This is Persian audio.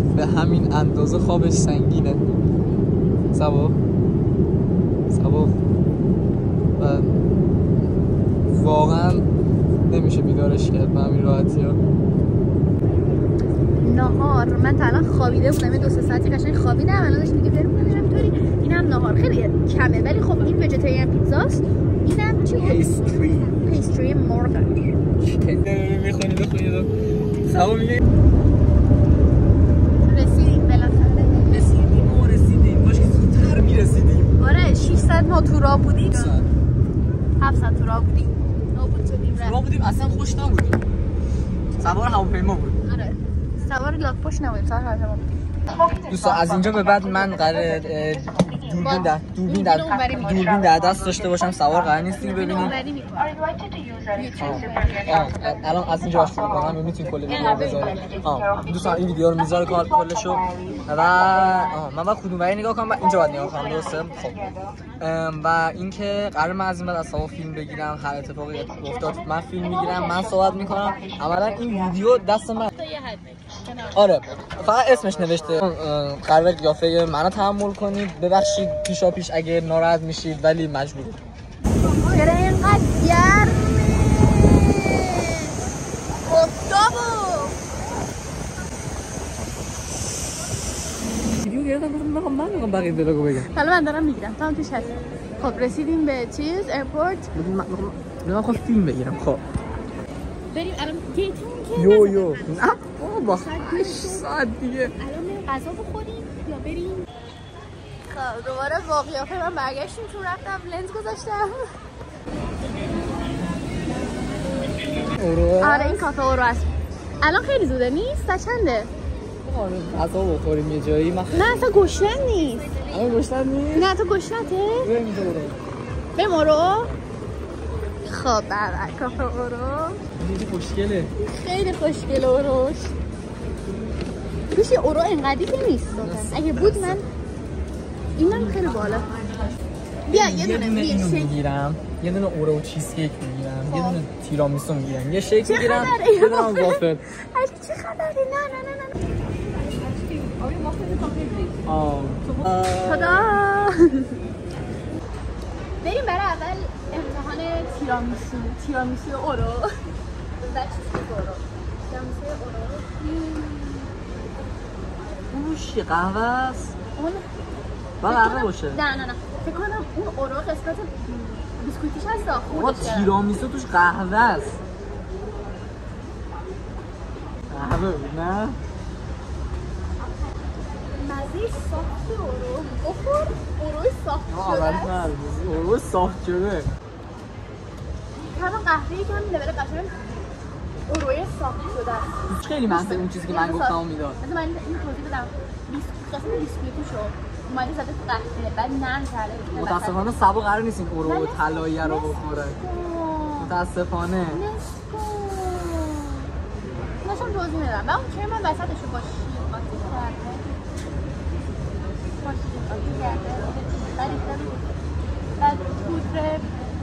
به همین اندازه خوابش سنگینه سبا سبا و واقعا نمیشه بیدارش کرد به همین راحتی ها نهار. من تا الان خوابیده بودم. دو سه ساعتی قشنگ خوابیدم. الان داشت میگه بریم ببینم طوری. اینم نهار. خیلی کمه. ولی خب این وجتریان پیتزاست اینم چی پیستری پیستری مرغ می‌خونی بخونی سبا میگه رسیدیم بالاخره رسیدیم و رسیدیم. باش که زودتر می‌رسیدیم. آره 600 ما تو راه بودیم. 700 تو راه بودیم. ما بودیم. اصلا خوش نبودیم. سوار هواپیما بود. آره سوار لاک پشت نبودیم سوار دوستان از اینجا به بعد من قرار دوربین در دوربین در دوربین در دست داشته باشم سوار قرار نیستیم ببینیم. الان از اینجا شروع کنم می‌تونید کل ویدیو آه دوستان این ویدیو رو می‌ذاره کار کلشو. و من باید کدوم وری نگاه کنم. و اینجا باید نگاه کنم. درسته؟ خب. و اینکه قرار من از این بعد از فیلم بگیرم هر اتفاقی افتاد من فیلم می‌گیرم من صحبت می‌کنم. عملا این ویدیو دست من آره فقط اسمش نوشته. قرار قیافه منو تحمل کنید ببخشید پیشا پیش اگه ناراحت میشید ولی مجبورید چرا اینقدر گرمه ویدیو گرفتم گفتم بخوام من می‌خوام بقیه بگم. حالا من دارم می‌گیرم. تا توش هست. خب رسیدیم به چیز ایرپورت من می‌خوام خواست فیلم بگیرم. خب. بریم الان گیتون یو یو. نه بابا 8 ساعت دیگه. الان بریم غذا بخوریم یا بریم؟ خب دوباره با قیافه من برگشتیم چون رفتم لنز گذاشتم. اورو. آره این کافه اورو است. الان خیلی زوده نیست؟ تا چنده؟ آره غذا بخوریم یه جایی. من نه اصلا گشنه نیست. همه گشتن نیست. نه تو گشنته بریم اورو. خب بابا کافه اورو. اینجا خوشگله. خیلی خوشگل اوروش. پیش اورو انقدی که نیست. اگه بود من اینم خیلی بالا. بیا یه دونه می‌گیرم. یه دونه اورو چیز کیک می‌گیرم. یه دونه تیرامیسو می‌گیرم. یه شیک چه می‌گیرم؟ یه دونه وافل. چه خبره نه نه نه نه. خدا. بریم برای اول امتحان تیرامیسو تیرامیسو اورو. و چیز اورو تیرامیسو اورو اون چی قهوه است اون باید قهوه باشه نه نه نه فکر کنم اون اورو قسمت بیسکویتیش هست آقا. تیرامیسو توش قهوه است قهوه بود نه مزه ساخت اورو بخور اورو ساخت آه، شده. نه اورو صاف شده کم قهوه کم لبل قشنگ اوروی ساخت شده است خیلی منطقی اون چیزی که من گفتم می‌داد مثلا من این توضیح بدم بیسکویت قسمت بیسکویتشو اومده زده تو قهوه بعد نرم کرده. متاسفانه سبا قرار نیست این اورو طلایی رو بخوره. متاسفانه داشتم توضیح میدم و اون کرم من وسطشو با شیر قاطی کرده با شیر قاطی کرده بود. بعد پودر